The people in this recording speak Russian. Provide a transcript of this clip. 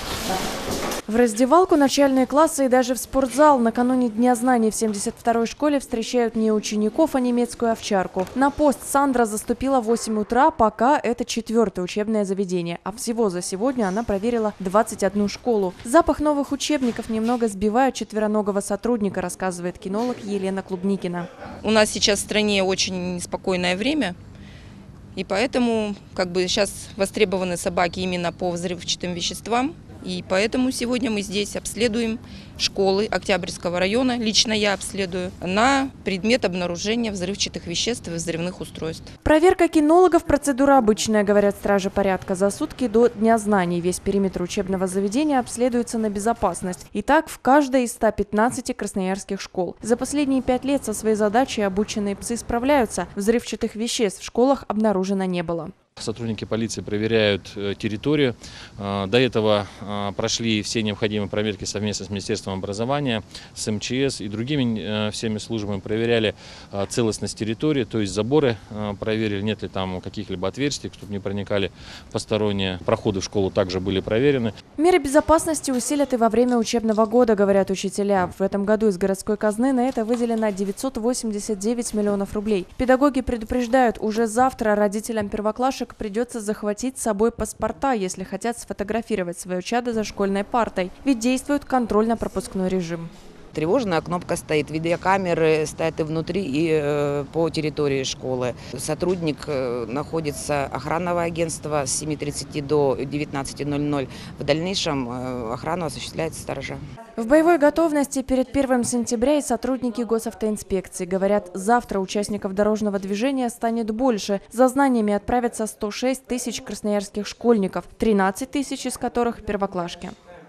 В раздевалку, начальные классы и даже в спортзал накануне Дня знаний в 72-й школе встречают не учеников, а немецкую овчарку. На пост Сандра заступила в 8 утра, пока это четвертое учебное заведение. А всего за сегодня она проверила 21 школу. Запах новых учебников немного сбивает четвероногого сотрудника, рассказывает кинолог Елена Клубникина. У нас сейчас в стране очень неспокойное время, и поэтому как бы сейчас востребованы собаки именно по взрывчатым веществам. И поэтому сегодня мы здесь обследуем школы Октябрьского района, лично я обследую, на предмет обнаружения взрывчатых веществ и взрывных устройств. Проверка кинологов – процедура обычная, говорят стражи порядка. За сутки до Дня знаний весь периметр учебного заведения обследуется на безопасность. И так в каждой из 115 красноярских школ. За последние пять лет со своей задачей обученные псы справляются. Взрывчатых веществ в школах обнаружено не было. Сотрудники полиции проверяют э, территорию. Э, до этого э, прошли все необходимые проверки совместно с Министерством образования, с МЧС и другими всеми службами. Проверяли целостность территории, то есть заборы проверили, нет ли там каких-либо отверстий, чтобы не проникали посторонние. Проходы в школу также были проверены. Меры безопасности усилят и во время учебного года, говорят учителя. В этом году из городской казны на это выделено 989 миллионов рублей. Педагоги предупреждают, уже завтра родителям первоклашек девушек придется захватить с собой паспорта, если хотят сфотографировать свое чадо за школьной партой, ведь действует контрольно-пропускной режим. Тревожная кнопка стоит, видеокамеры стоят и внутри, и э, по территории школы. Сотрудник э, находится охранного агентства с 7.30 до 19.00. В дальнейшем э, охрану осуществляет сторожа. В боевой готовности перед 1 сентября и сотрудники госавтоинспекции. Говорят, завтра участников дорожного движения станет больше. За знаниями отправятся 106 тысяч красноярских школьников, 13 тысяч из которых первоклашки.